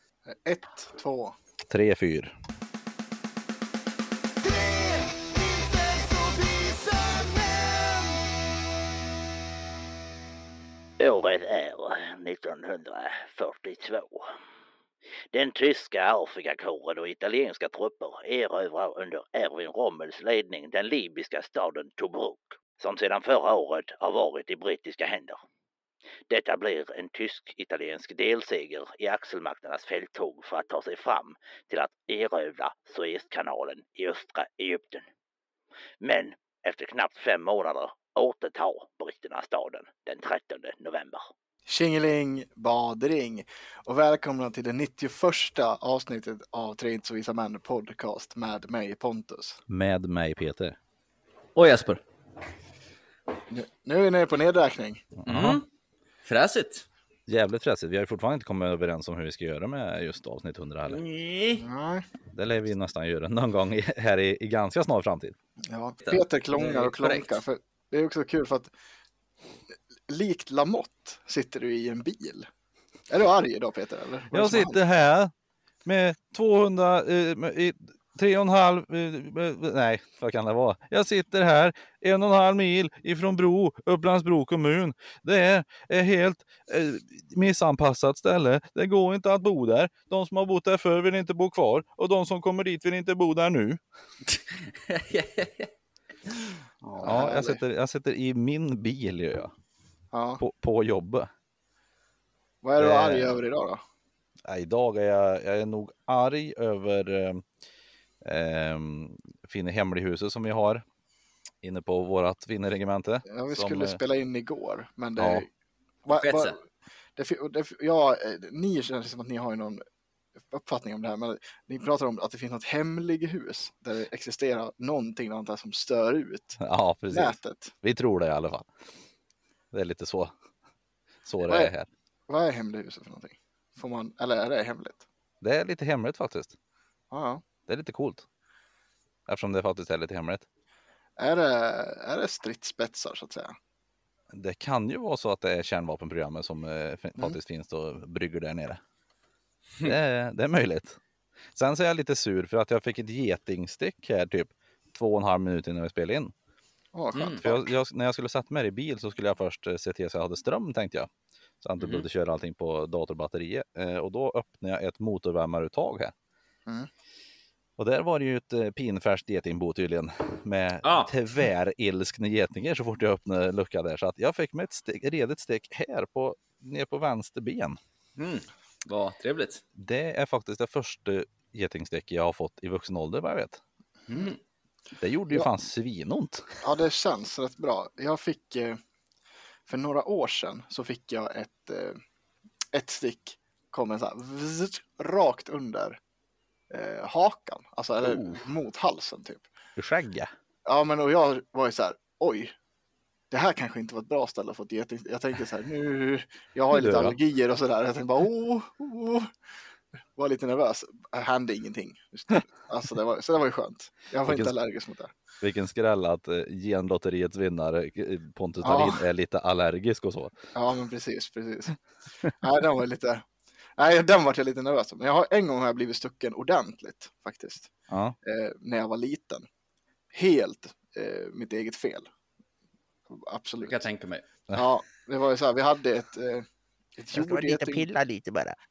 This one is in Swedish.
Ett, två. Tre, fyra. Året är 1942. Den tyska Afrikakåren och italienska trupper erövrar under Erwin Rommels ledning den libyska staden Tobruk, som sedan förra året har varit i brittiska händer. Detta blir en tysk-italiensk delseger i axelmakternas fälttåg för att ta sig fram till att erövra Suezkanalen i östra Egypten. Men efter knappt fem månader återtar britterna staden den 13 november. Tjingeling badring och välkomna till det 91 avsnittet av Tre inte så visa män podcast med mig Pontus. Med mig Peter. Och Jesper. Nu, är vi nere på nedräkning. Mm. Fräsigt. Jävligt fräsigt. Vi har fortfarande inte kommit överens om hur vi ska göra med just avsnitt 100 heller. Nej. Det lär vi nästan göra någon gång i, här i, i ganska snar framtid. Ja, Det Peter klångar och klonkar. För det är också kul för att likt Lamotte sitter du i en bil. Är du arg idag Peter? Eller? Jag sitter här med 200, eh, med- i, tre och en halv, eh, eh, nej vad kan det vara? Jag sitter här en och en halv mil ifrån Bro, Upplands-Bro kommun. Det är ett helt eh, missanpassat ställe. Det går inte att bo där. De som har bott där förr vill inte bo kvar och de som kommer dit vill inte bo där nu. Ja, Ja, jag sitter, jag sitter i min bil gör jag, ja. på, på jobbet. Vad är du Eh, arg över idag då? Idag är jag, jag är nog arg över eh, fina hemlighuset som vi har inne på vårat finneregemente. Ja, vi som, skulle eh, spela in igår, men det... Ja. Va, va, det, det, ja, eh, ni känns som att ni har någon uppfattning om det här, men ni pratar om att det finns något hemlighus där det existerar någonting antar jag, som stör ut Ja, precis. nätet. Vi tror det i alla fall. Det är lite så, så det Vad är- är här. Vad är hemlighuset för någonting? Får man, eller är det hemligt? Det är lite hemligt faktiskt. Ja, ja. Det är lite coolt. Eftersom det faktiskt är lite hemligt. Är det, är det stridsspetsar så att säga? Det kan ju vara så att det är kärnvapenprogrammet som eh, Mm. faktiskt finns och brygger där nere. Det är, det är möjligt. Sen så är jag lite sur för att jag fick ett getingstick här typ två och en halv minut innan vi spelade in. Skönt. Mm. För jag, jag, när jag skulle sätta mig i bil så skulle jag först eh, se till så jag hade ström tänkte jag. Så att jag inte Mhm. behövde köra allting på datorbatteriet. Eh, och då öppnade jag ett motorvärmaruttag här. Mm. Och där var det ju ett eh, pinfärskt getingbo tydligen. Med Ah. tvärilskna getingar så fort jag öppnade luckan där. Så att jag fick mig ett steg, redigt stick här på, ner på vänster ben. Mm. Vad trevligt. Det är faktiskt det första getingstick jag har fått i vuxen ålder vad jag vet. Mm. Det gjorde ju Ja. fan svinont. Ja, det känns rätt bra. Jag fick, eh, för några år sedan så fick jag ett, eh, ett stick, kom en så här, vzzt, rakt under eh, hakan, alltså eller Oh. mot halsen typ. I skägget. Ja, men och jag var ju så här, oj, det här kanske inte var ett bra ställe för ett geting. Jag tänkte så här, nu, jag har ju lite allergier och så där. Jag tänkte bara, åh, åh. Var lite nervös. Hände ingenting. Alltså det var, så det var ju skönt. Jag var Vilken- inte allergisk mot det. Vilken skräll att eh, genlotteriets vinnare eh, Pontus Ja. Dahlin är lite allergisk och så. Ja, men precis, precis. Nej, den var lite, nej, den var jag lite nervös Men jag har, en gång har jag blivit stucken ordentligt faktiskt. Ja. Eh, när jag var liten. Helt eh, mitt eget fel. Det Absolut. kan jag tänka mig. Ja, det var ju så här, vi hade ett, eh, ett jordgeting. pilla lite bara.